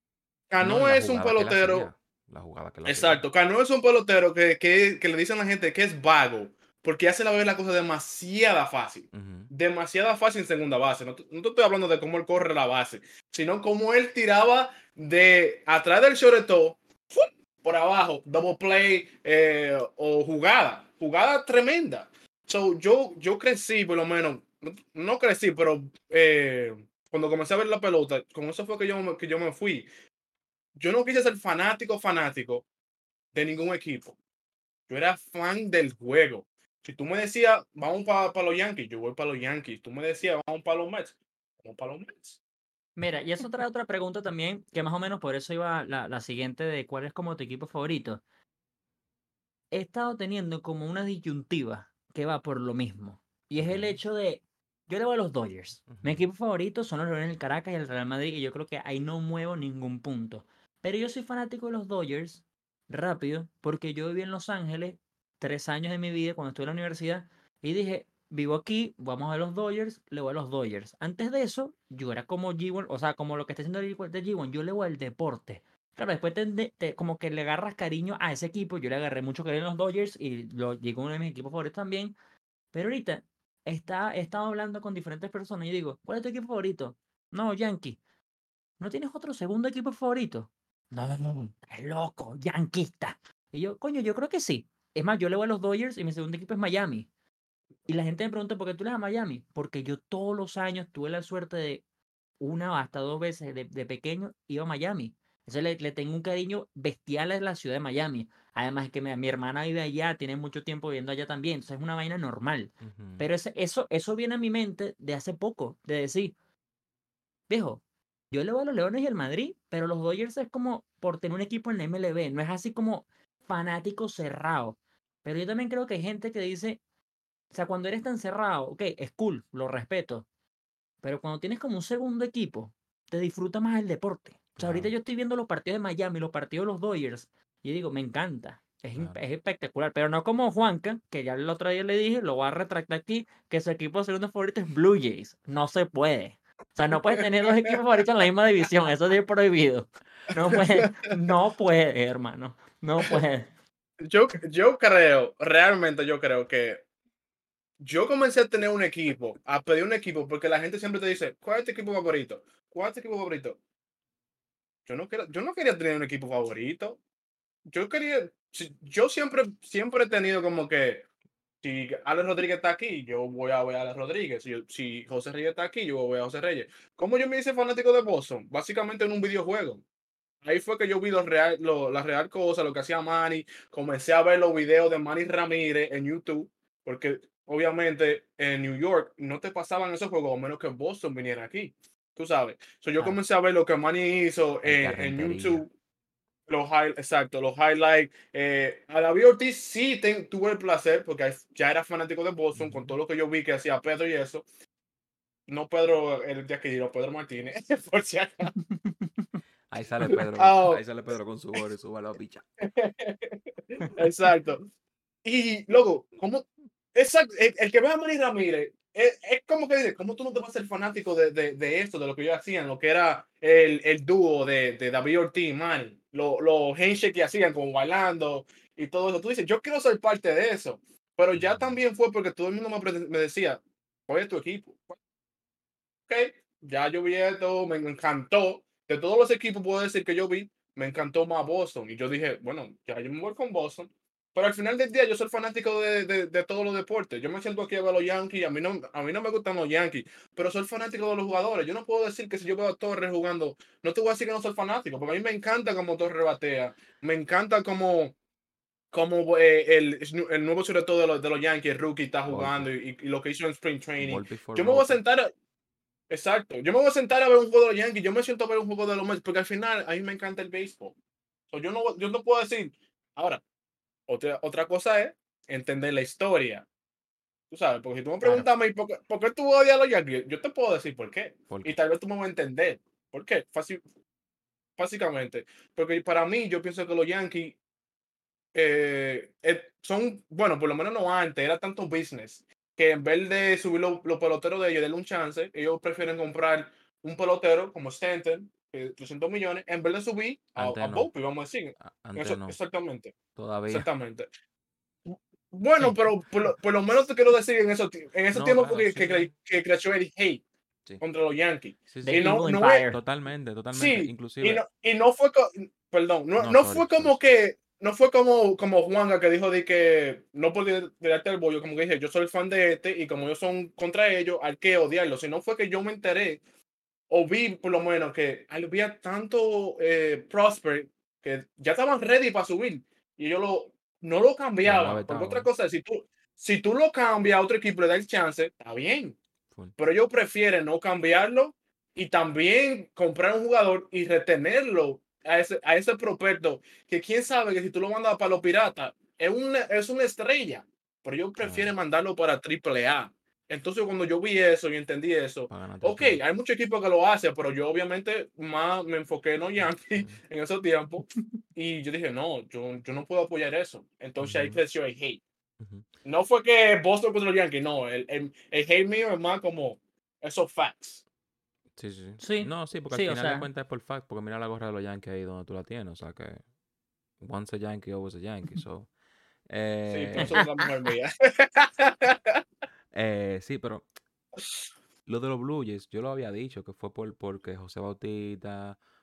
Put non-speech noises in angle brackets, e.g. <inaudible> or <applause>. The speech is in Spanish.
Cano No, es un pelotero. La jugada que. Exacto, Cano es un pelotero que, que, que le dicen a la gente que es vago, porque hace la ver la cosa demasiada fácil. Ujú. Demasiada fácil en segunda base. No, no te estoy hablando de cómo él corre la base, sino cómo él tiraba de atrás del shortstop, por abajo, double play eh, o jugada. Jugada tremenda. So, yo, yo crecí, por lo menos, no, no crecí, pero eh, cuando comencé a ver la pelota, con eso fue que yo, que yo me fui. Yo no quise ser fanático, fanático de ningún equipo. Yo era fan del juego. Si tú me decías, vamos para los Yankees, yo voy para los Yankees. Tú me decías, vamos para los Mets, vamos para los Mets. Mira, y eso trae otra pregunta también, que más o menos por eso iba la, la siguiente de cuál es como tu equipo favorito. He estado teniendo como una disyuntiva que va por lo mismo. Y es el hecho de, yo le voy a los Dodgers. Mi equipo favorito son los Leones del Caracas y el Real Madrid, y yo creo que ahí no muevo ningún punto. Pero yo soy fanático de los Dodgers, rápido, porque yo viví en Los Ángeles tres años de mi vida cuando estuve en la universidad, y dije, vivo aquí, vamos a los Dodgers, le voy a los Dodgers. Antes de eso, yo era como G1, o sea, como lo que está haciendo de G1, yo le voy al deporte. Claro, después te, te- como que le agarras cariño a ese equipo, yo le agarré mucho cariño a los Dodgers y lo llegó uno de mis equipos favoritos también, Pero ahorita está, he estado hablando con diferentes personas y digo, ¿cuál es tu equipo favorito? No, Yankee. ¿No tienes otro segundo equipo favorito? No, no, no, es loco, yanquista. Y yo, coño, yo creo que sí. Es más, yo le voy a los Dodgers y mi segundo equipo es Miami. Y la gente me pregunta, ¿por qué tú le das a Miami? Porque yo todos los años tuve la suerte de una o hasta dos veces de, de pequeño iba a Miami. Entonces le, le, tengo un cariño bestial a la ciudad de Miami. Además que mi, mi, hermana vive allá, tiene mucho tiempo viviendo allá también. Entonces es una vaina normal. Pero ese, eso, eso viene a mi mente de hace poco, de decir, viejo, yo le voy a los Leones y al Madrid, pero los Dodgers es como por tener un equipo en la MLB, no es así como fanático cerrado. Pero yo también creo que hay gente que dice, o sea, cuando eres tan cerrado, ok, es cool, lo respeto, pero cuando tienes como un segundo equipo, te disfruta más el deporte. O sea, ahorita yo estoy viendo los partidos de Miami, los partidos de los Dodgers, y yo digo, me encanta. Es, Claro. es espectacular, pero no como Juanca, que ya el otro día le dije, lo voy a retractar aquí, que su equipo segundo favorito es Blue Jays. No se puede. O sea, no puedes tener dos equipos favoritos en la misma división, eso es prohibido. No puede, no puede, hermano. No puede. Yo, yo creo, realmente yo creo que yo comencé a tener un equipo, a pedir un equipo, porque la gente siempre te dice, ¿cuál es tu equipo favorito? ¿Cuál es tu equipo favorito? Yo no, quería, yo no quería tener un equipo favorito. Yo quería, yo siempre, siempre he tenido como que, si Alex Rodríguez está aquí, yo voy a ver a Alex Rodríguez. Si, José Reyes está aquí, yo voy a José Reyes. ¿Cómo yo me hice fanático de Boston? Básicamente en un videojuego. Ahí fue que yo vi los real, lo- la real cosa, lo que hacía Manny. Comencé a ver los videos de Manny Ramírez en YouTube, porque obviamente en New York no te pasaban esos juegos, a menos que Boston viniera aquí. Tú sabes. So, yo Claro. comencé a ver lo que Manny hizo en, en. YouTube. Los high, exacto, los highlights. Eh, a David Ortiz sí ten- tuve el placer, porque ya era fanático de Boston, con todo lo que yo vi que hacía Pedro y eso. No Pedro el de aquí, no Pedro Martínez, <laughs> por si acaso. <laughs> Ahí sale Pedro. Oh. Ahí sale Pedro con su gorro y su balón picha. <laughs> Exacto. Y luego, ¿cómo? Exacto, el, el que ve a Manny Ramírez es, es como que dice, ¿cómo tú no te vas a ser fanático de, de, de esto, de lo que ellos hacían, lo que era el, el dúo de, de David Ortiz y Manny, los lo handshake que hacían, como bailando y todo eso? Tú dices, yo quiero ser parte de eso. Pero ya también fue porque todo el mundo me, me decía, ¿cuál es tu equipo? Ok, ya yo vi esto, me encantó. De todos los equipos puedo decir que yo vi, me encantó más Boston. Y yo dije, bueno, ya yo me voy con Boston. Pero al final del día yo soy fanático de, de, de todos los deportes. Yo me siento aquí a ver los Yankees. A mí, no, a mí no me gustan los Yankees, pero soy fanático de los jugadores. Yo no puedo decir que si yo veo a Torres jugando, no te voy a decir que no soy fanático, porque a mí me encanta cómo Torres batea. Me encanta cómo, cómo eh, el, el nuevo sobre todo de los, de los Yankees, rookie, está jugando y, y lo que hizo en Spring Training. Yo me voy a sentar Exacto. Yo me voy a sentar a ver un juego de los Yankees. Yo me siento a ver un juego de los Mets porque al final a mí me encanta el béisbol. So, yo, no, yo no puedo decir. Ahora, otra, otra cosa es entender la historia. Tú sabes, porque si tú me Claro. preguntas a mí, ¿por qué, por qué tú odias a los Yankees? Yo te puedo decir por qué. Y tal vez tú me vas a entender. ¿Por qué? Fácil, básicamente. Porque para mí, yo pienso que los Yankees eh, eh, son, bueno, por lo menos no antes, era tanto business que en vez de subir los, los peloteros de ellos, darle un chance, ellos prefieren comprar un pelotero como Stanton, que 300 millones, en vez de subir a, a no. Vamos a decir. Eso- no. Exactamente, Todavía. exactamente. Bueno, Sí. pero por lo, por lo menos te quiero decir en, eso, en ese No, tiempo claro, porque sí, que, sí. que creció el hate Sí. contra los Yankees. Sí, The sí. Y no- no es-. Totalmente, totalmente. Sí, Inclusive. Y no, y no fue, perdón, no, No, no sorry, fue como sorry. que, no fue como, como Juanga que dijo de que no podía tirarte el bollo, como que dije, yo soy fan de este y como ellos son contra ellos, hay que odiarlo. Sino fue que yo me enteré o vi por lo menos que había tanto eh, Prosper que ya estaban ready para subir y ellos lo, no lo cambiaban. Porque otra cosa es, si tú, si tú lo cambias a otro equipo y le das el chance, está bien pero ellos prefieren no cambiarlo y también comprar un jugador y retenerlo a ese, a ese prospecto que quién sabe que si tú lo mandas para los piratas es una, es una estrella, pero ellos prefieren mandarlo para AAA. Entonces cuando yo vi eso y entendí eso, ok, hay muchos equipos que lo hacen, pero yo obviamente más me enfoqué en los Yankees <laughs> en esos tiempos y yo dije, no, yo, yo no puedo apoyar eso. Entonces ahí Ujú. creció el hate. Ujú. No fue que Boston contra los Yankees, no. El, el, el hate mío es más como esos facts. Sí, sí, sí. Sí, No, sí, porque sí, al o final de sea- cuentas es por fact, porque mira la gorra de los Yankees ahí donde tú la tienes, o sea que once a Yankee, always a Yankee, so <laughs> Sí, eh, por eso es la <laughs> mujer mía. Eh, sí, pero lo de los Blue Jays, yo lo había dicho, que fue por porque José Bautista,